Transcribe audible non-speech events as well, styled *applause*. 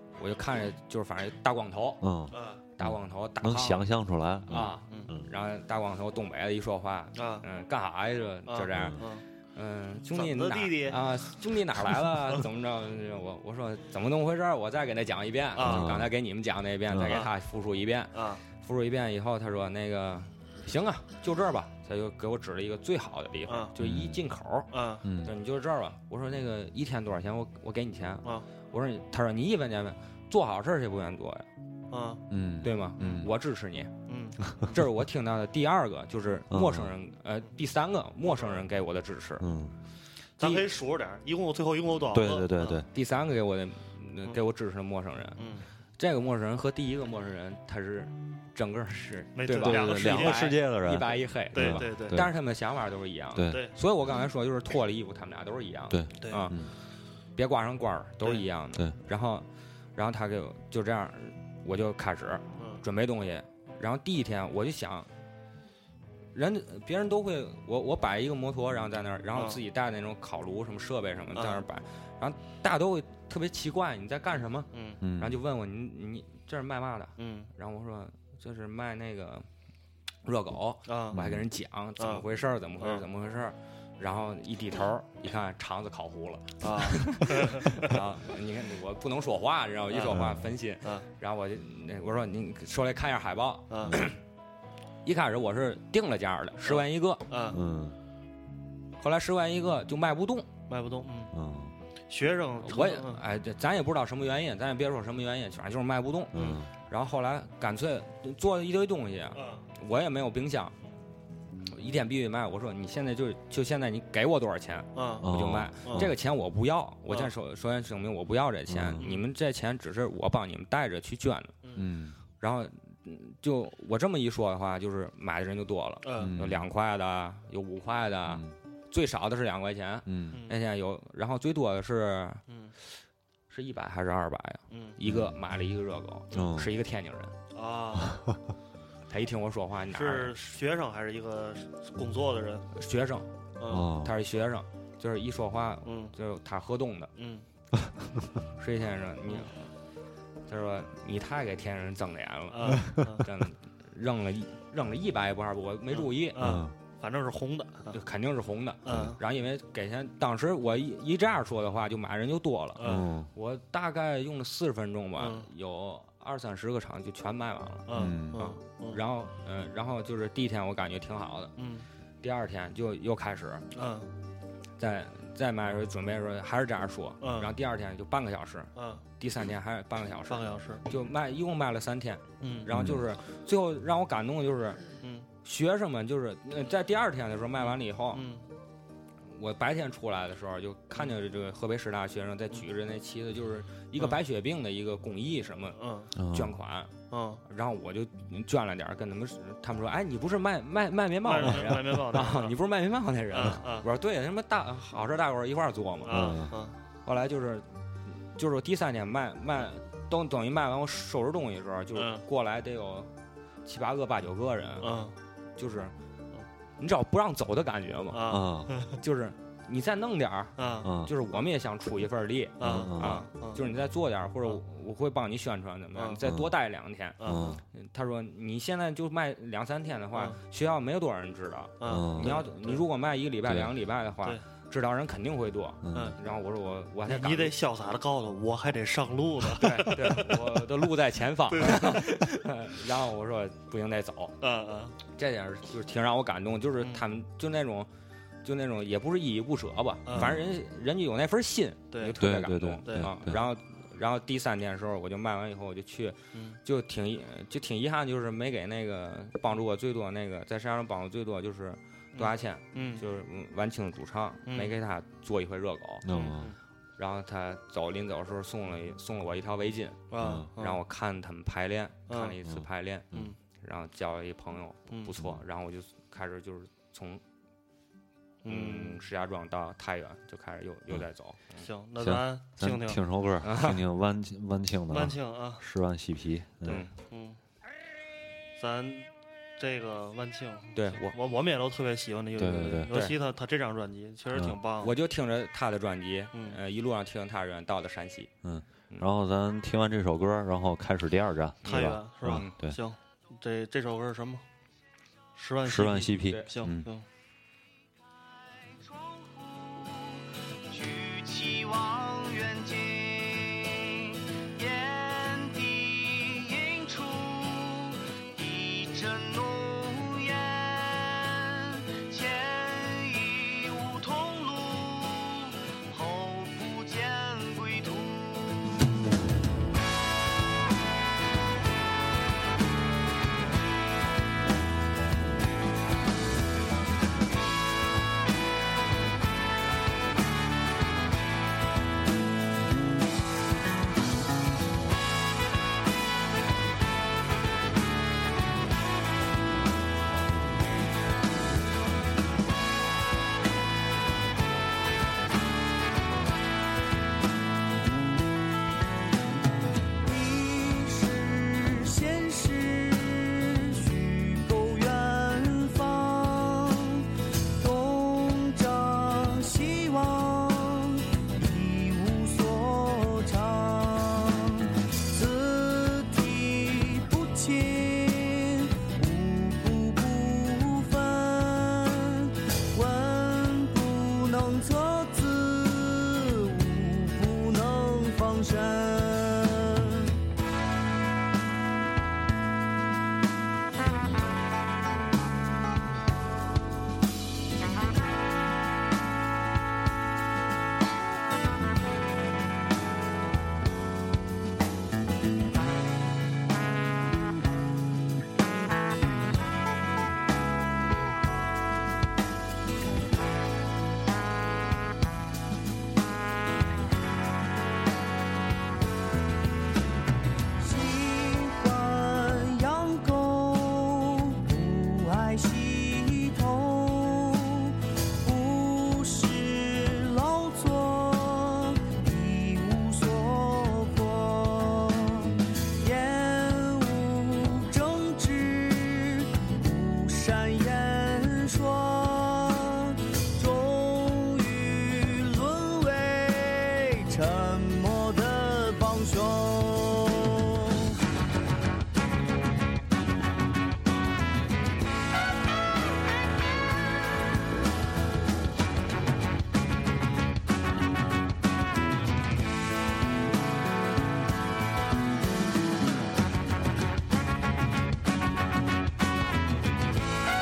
我就看着就是反正大光头，嗯，啊大光头，大能胖子想象出来，啊，嗯然后大光头东北的一说话，啊嗯，干啥呀？这就这样，嗯嗯，兄怎弟你么哪地地啊？兄弟哪来了？怎么着？我我说怎么怎么回事儿？我再给他讲一遍，啊就刚才给你们讲那一遍，再给啊他复述一遍。啊复述一遍以后，他说那个行啊，就这儿吧。他就给我指了一个最好的地方，啊就一进口，啊嗯就你就这儿吧。我说那个一天多少钱？我我给你钱。啊我说你，他说你一分钱没，做好事儿谁不愿做呀？啊嗯，对吗？嗯我支持你。嗯这是我听到的第二个，就是嗯陌生人，呃，第三个陌生人给我的支持，嗯，咱可以数着点儿，一共最后一共有多少对个？对对对啊，，第三个给我的呃给我支持的陌生人，嗯，这个陌生人和第一个陌生人他是整个是没对错吧？两个世界两个世界的一人，白一黑，嗯对吧？对对对但是他们的想法都是一样的。对对所以我刚才说，就是脱了衣服，他们俩都是一样的。对啊嗯，别挂上官儿，都是一样的。对对然后，然后他给我就这样，我就开始嗯准备东西。然后第一天我就想，人别人都会，我我摆一个摩托，然后在那儿，然后嗯自己带那种烤炉什么设备什么，嗯在那儿摆，然后大家都会特别奇怪你在干什么，嗯嗯，然后就问我你你这是卖嘛的？嗯然后我说这是卖那个热狗。啊我还跟人讲怎么回事儿，怎么嗯回事儿，怎么回事儿。然后一低头儿，一看肠子烤糊了。啊 *laughs* 然后啊你看我不能说话，然后一说啊话分心。嗯然后我就那我说你手里看一下海报。啊一开始我是定了价儿的，十元一个。啊，嗯后来十元一个就卖不动，卖不动，嗯，嗯学生我也啊嗯哎，这咱也不知道什么原因，咱也别说什么原因，反正就是卖不动。嗯然后后来干脆做了一堆东西，嗯我也没有冰箱，一天必须卖。我说你现在就就现在你给我多少钱，嗯哦我就卖。嗯这个钱我不要，我先嗯首首先声明我不要这钱，嗯你们这钱只是我帮你们带着去捐的。嗯然后嗯就我这么一说的话，就是买的人就多了，嗯有嗯两块的，有五块的，最少的是两块钱，嗯那现在有，然后最多的是嗯是一百还是二百呀？嗯一个买了一个热狗，嗯是一个天津人，啊，他一听我说话，你哪儿啊是学生还是一个工作的人？学生，嗯哦，他是学生，就是一说话嗯就是他河东的，嗯石先生，你，他说你太给天津人睁着眼了，啊，嗯真的扔了一扔了一百不二我没注意，啊，嗯反正是红的，就肯定是红的。嗯然后因为给钱，当时我一一这样说的话，就买人就多了。嗯我大概用了四十分钟吧嗯，有二三十个厂就全卖完了。嗯嗯嗯，然后，嗯、然后就是第一天我感觉挺好的，嗯第二天就又开始嗯再再买的时候准备说还是这样说，嗯然后第二天就半个小时，嗯，第三天还是半个小时，半个小时，就卖一共卖了三天。嗯然后就是最后让我感动的就是嗯学生们，就是呃在第二天的时候卖完了以后，嗯我白天出来的时候就看见这个河北师大学生在举着那旗子，就是一个嗯白血病的一个公益什么嗯嗯捐款，嗯，然后我就捐了点儿，跟他们他们说，哎，你不是卖卖卖棉帽卖的人卖面包的啊？你不是卖棉帽那人啊嗯嗯吗？我说对，他妈大好事大伙儿一块儿做嘛。嗯嗯后来就是，就是我第三天卖卖，等等于卖完我收拾东西的时候，就是嗯过来得有七八个、八九个人，嗯就是你知道不让走的感觉吗？啊啊就是你再弄点儿，啊啊就是我们也想出一份力啊啊啊，，就是你再做点儿，或者嗯我会帮你宣传怎么嗯样，你再多待两天。嗯他说你现在就卖两三天的话，学校没有多少人知道，嗯，你要对你如果卖一个礼拜、对两个礼拜的话对，知道人肯定会多。嗯然后我说我我还你赶你得潇洒的告诉我，我还得上路 *laughs* 呢。对对，我的路在前方。 *laughs* 然后我说不行，得走。嗯嗯这点儿就是挺让我感动，就是嗯他们就那种，就那种也不是依依不舍吧，嗯反正人人家有那份心，对嗯我就特别感对对动。对啊对然后然后第三天的时候，我就卖完以后，我就去，嗯就挺遗就挺遗憾，就是没给那个帮助我最多那个在山上帮我最多就是杜亚倩，嗯就是晚清的主唱，嗯没给他做一回热狗。嗯然后他走临走的时候送了一送了我一条围巾，啊，嗯然后我看他们排练，嗯看了一次排练，嗯，然后交了一朋友，嗯不错，然后我就开始就是从嗯嗯石家庄到太原就开始又又在走，行，那行咱咱听听听首歌，听听弯弯庆的万啊庆啊， 《十万细皮》。嗯，嗯，咱这个万庆，对我我我们也都特别喜欢的一个乐队，对对嗯对尤其他他这张专辑其实挺棒的。我就听着他的专辑，嗯呃一路上听着他的人到了山西，然后咱听完这首歌，然后开始第二站，太对原吧？是吧嗯对，行，这这首歌是什么？十万十万西细皮，对行嗯行，窗户，举起望远镜，眼底映出一阵浓烟，前已无同路，后不见归途。你是现实，虚构远方，东张西望，一无所长，字体不清，五步不分，文不能测字，武不能防身。喜欢养狗，不爱洗头，不是劳作，一无所获，厌恶争执，不善言说，终于沦为沉默的帮凶。嗯